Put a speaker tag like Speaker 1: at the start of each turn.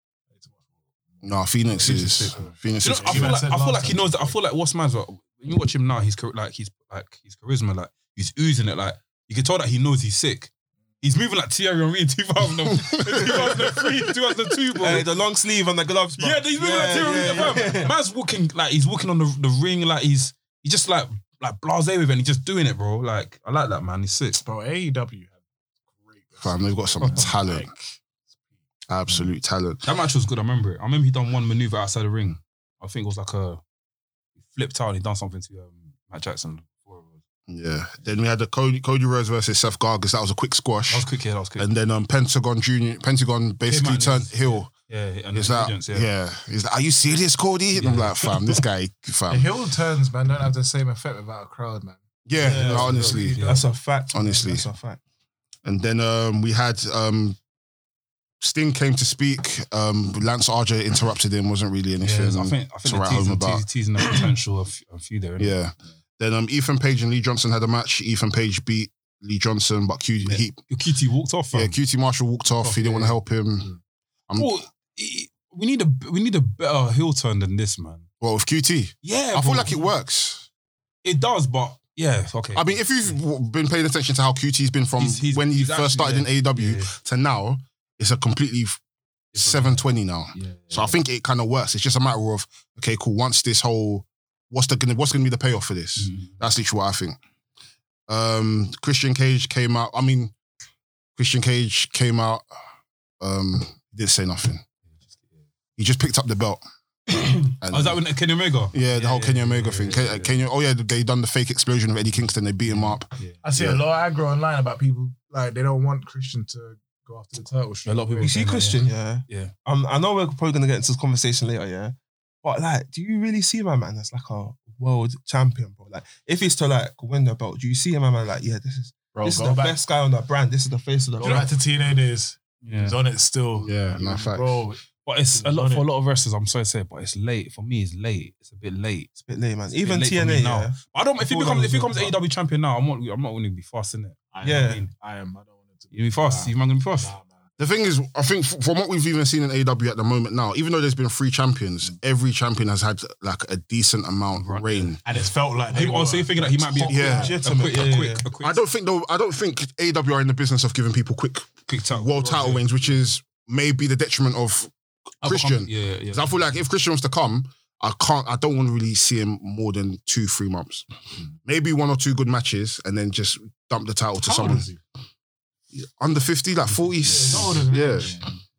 Speaker 1: It's much more.
Speaker 2: Nah, Phoenix is Phoenix
Speaker 3: You
Speaker 2: is
Speaker 3: know, I feel
Speaker 1: Even
Speaker 3: like
Speaker 1: said
Speaker 3: I feel
Speaker 1: last
Speaker 3: like he
Speaker 1: time.
Speaker 3: knows. I feel like what's man's like, when you watch him now, he's char- like he's like his charisma, like he's oozing it. Like you can tell that he knows he's sick. He's moving like Thierry Henry in 2000, 2003, 2002, bro.
Speaker 4: Hey, Uh, the long sleeve and the gloves. bro.
Speaker 3: yeah, he's moving like Thierry Henry.
Speaker 4: yeah, yeah.
Speaker 3: Man's walking like he's walking on the, the ring, like he's he's just like like blase with it. And he's just doing it, bro. Like I like that man. He's sick.
Speaker 1: Bro, AEW E had great.
Speaker 2: fam, they've got some talent. Absolute talent.
Speaker 3: That match was good. I remember it. I remember he done one maneuver outside the ring. I think it was like a he flipped out. and He done something to um, Matt Jackson.
Speaker 2: Yeah. Then we had the Cody, Cody Rhodes versus Seth Gargas. That was a quick
Speaker 3: That was
Speaker 2: squash.
Speaker 3: quick. Yeah, that was quick.
Speaker 2: And then um, Pentagon Junior, Pentagon basically
Speaker 3: man,
Speaker 2: turned
Speaker 3: it's-
Speaker 2: heel.
Speaker 3: yeah, and
Speaker 2: Is
Speaker 3: the
Speaker 2: that
Speaker 3: ingredients,
Speaker 2: yeah. He's like, are you serious, Cody? And I'm
Speaker 3: Yeah.
Speaker 2: like, fam, this guy,
Speaker 1: The
Speaker 2: fam.
Speaker 1: hill turns, man, don't have the same effect without a crowd, man.
Speaker 2: Yeah,
Speaker 3: Yeah,
Speaker 2: no, honestly.
Speaker 3: yeah.
Speaker 4: That's a fact. man.
Speaker 2: Honestly.
Speaker 4: that's a fact.
Speaker 2: And then um, we had um, Sting came to speak. Um, Lance Archer interrupted him. Wasn't really an issue.
Speaker 3: Yeah, I think I
Speaker 2: to
Speaker 3: think they're
Speaker 2: write home
Speaker 3: teasing,
Speaker 2: about.
Speaker 3: teasing, teasing the potential of a few there. innit?
Speaker 2: Yeah. Then um, Ethan Page and Lee Johnson had a match. Ethan Page beat Lee Johnson, but Q-
Speaker 3: Yeah.
Speaker 2: he,
Speaker 3: Your QT walked off.
Speaker 2: yeah,
Speaker 3: fam.
Speaker 2: QT Marshall walked off. He didn't want to help him. I'm,
Speaker 3: Bro, he- we need a we need a better heel turn than this, man.
Speaker 2: well, with QT, I
Speaker 3: Yeah, bro.
Speaker 2: feel like it works.
Speaker 3: It does, but yeah, okay.
Speaker 2: I mean, if you've w- been paying attention to how QT's been from
Speaker 3: He's- he's-
Speaker 2: when he
Speaker 3: he's
Speaker 2: first
Speaker 3: actually
Speaker 2: started
Speaker 3: there.
Speaker 2: in AEW
Speaker 3: Yeah,
Speaker 2: to now, it's a completely f-
Speaker 3: It's a-
Speaker 2: 720 now.
Speaker 3: yeah,
Speaker 2: So I think it kind of works. It's just a matter of okay, cool. Once this whole what's the gonna what's gonna be the payoff for this?
Speaker 3: Mm.
Speaker 2: That's literally what I think. Um, Christian Cage came out. I mean, Christian Cage came out. Um, didn't say nothing. He just picked up the belt. And-
Speaker 3: Oh, is that when Kenny Omega?
Speaker 2: yeah, the whole
Speaker 3: yeah,
Speaker 2: Kenny
Speaker 3: yeah,
Speaker 2: Omega
Speaker 3: yeah,
Speaker 2: thing.
Speaker 3: yeah,
Speaker 2: Ken-
Speaker 3: yeah. Mm.
Speaker 2: Kenny, oh yeah, they done the fake explosion of Eddie Kingston. They beat him up.
Speaker 1: I see
Speaker 2: Yeah.
Speaker 1: a lot of aggro online about people like they don't want Christian to go after the turtle.
Speaker 3: A lot of people
Speaker 4: You see,
Speaker 3: Yeah, yeah.
Speaker 4: Christian, yeah,
Speaker 3: Yeah.
Speaker 4: Um, I know we're probably gonna get into this conversation later, yeah. But like, do you really see my man as like a world champion, bro? Like, if he's to like win the belt, do you see him, my man? Like, yeah, this is
Speaker 1: Bro,
Speaker 4: this is
Speaker 1: go
Speaker 4: the
Speaker 1: back,
Speaker 4: best guy on the brand. This is the face of the
Speaker 1: go
Speaker 4: brand.
Speaker 1: back to TNA days.
Speaker 3: Yeah.
Speaker 1: He's on it still.
Speaker 2: Yeah, no facts.
Speaker 1: Bro,
Speaker 3: But it's a lot for a lot of wrestlers. I'm sorry to say, but it's late for me. It's late. It's a bit late.
Speaker 4: It's a bit late, man.
Speaker 3: bit
Speaker 4: Even
Speaker 3: late for
Speaker 4: TNA,
Speaker 3: me now.
Speaker 4: yeah.
Speaker 3: I don't. If he
Speaker 4: Hold
Speaker 3: becomes
Speaker 4: on,
Speaker 3: if he becomes
Speaker 4: hold
Speaker 3: AEW champion now, I'm not. I'm not going to be fast in it.
Speaker 1: I
Speaker 4: Yeah.
Speaker 1: mean, I am. I don't want it to
Speaker 3: You be fast. You man gonna be fast.
Speaker 1: Nah, man.
Speaker 2: The thing is, I think f- from what we've even seen in AW at the moment now, even though there's been three champions, every champion has had like a decent amount
Speaker 3: Right.
Speaker 2: reign.
Speaker 1: And it's felt like
Speaker 3: I think, oh, so you thinking that he might be a,
Speaker 2: Yeah.
Speaker 3: a
Speaker 4: Legitimate,
Speaker 3: quick, a
Speaker 4: yeah,
Speaker 3: quick,
Speaker 4: yeah.
Speaker 3: a quick,
Speaker 2: I don't think though. I don't think AW are in the business of giving people quick
Speaker 3: quick title,
Speaker 2: world title wins, which is maybe the detriment of
Speaker 3: I'll
Speaker 2: Christian.
Speaker 3: Come, yeah, yeah.
Speaker 2: 'cause I feel like if Christian was to come, I can't. I don't want to really see him more than two, three months.
Speaker 1: Hmm.
Speaker 2: Maybe one or two good matches, and then just dump the title to
Speaker 1: How old
Speaker 2: someone
Speaker 1: is he?
Speaker 2: under fifty, like forty.
Speaker 1: Yeah, how old is he?
Speaker 2: Yeah,